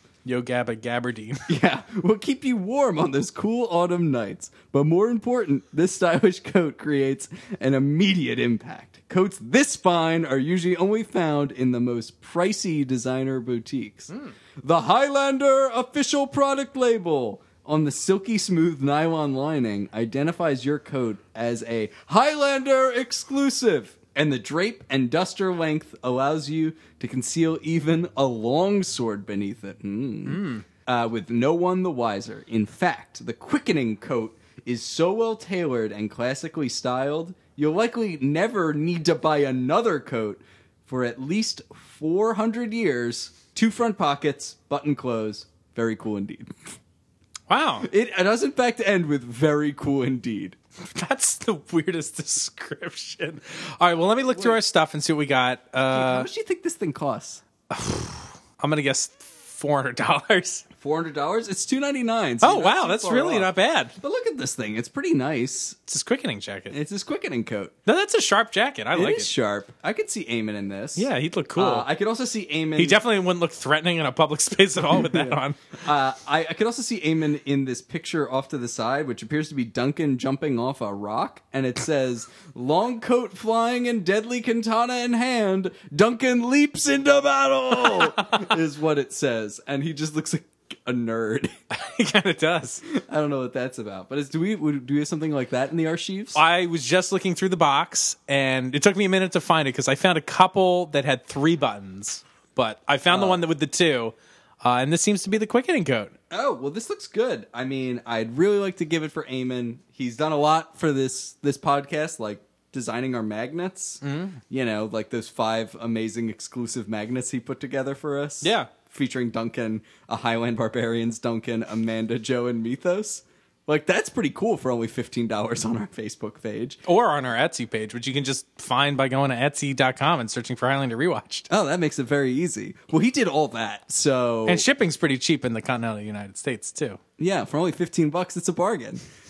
Yo Gabba Gabardine. Yeah, will keep you warm on those cool autumn nights. But more important, this stylish coat creates an immediate impact. Coats this fine are usually only found in the most pricey designer boutiques. The Highlander official product label on the silky smooth nylon lining identifies your coat as a Highlander exclusive. And the drape and duster length allows you to conceal even a long sword beneath it. Mm uh, with no one the wiser. In fact, the quickening coat is so well tailored and classically styled, you'll likely never need to buy another coat for at least 400 years. Two front pockets, button close. Very cool indeed. Wow. It does, in fact, end with very cool indeed. That's the weirdest description. All right, well, let me look through our stuff and see what we got. Uh, How much do you think this thing costs? I'm going to guess $400. $400? It's $299. so Oh, you're not wow. too That's far really off. not bad. But look at this thing. It's pretty nice. It's his quickening jacket. It's this quickening coat. No, that's a sharp jacket. I It is like it. sharp. I could see Eamon in this. Yeah, he'd look cool. Uh, I could also see Eamon. he definitely wouldn't look threatening in a public space at all with that on. Uh, I, I could also see Eamon in this picture off to the side, which appears to be Duncan jumping off a rock, and it says, "Long coat flying and deadly katana in hand, Duncan leaps into battle," is what it says, and he just looks like a nerd. he kind of does. I don't know what that's about, but is, do we would- do we have something like that in the archives? I was just looking through the box, and it took me a minute to find it because I found a couple that had three buttons, but I found the one that with the two, uh, and this seems to be the quickening coat. Oh well, this looks good. I mean, I'd really like to give it for Eamon. He's done a lot for this this podcast, like designing our magnets. Mm-hmm. You know, like those five amazing exclusive magnets he put together for us. Yeah. featuring Duncan, a Highland Barbarians, Duncan, Amanda, Joe, and Mythos. Like that's pretty cool for only fifteen dollars on our Facebook page. Or on our Etsy page, which you can just find by going to etsy.com and searching for Highlander Rewatched. Oh, that makes it very easy. Well, he did all that, so And shipping's pretty cheap in the continental United States, too. Yeah, for only 15 bucks, it's a bargain.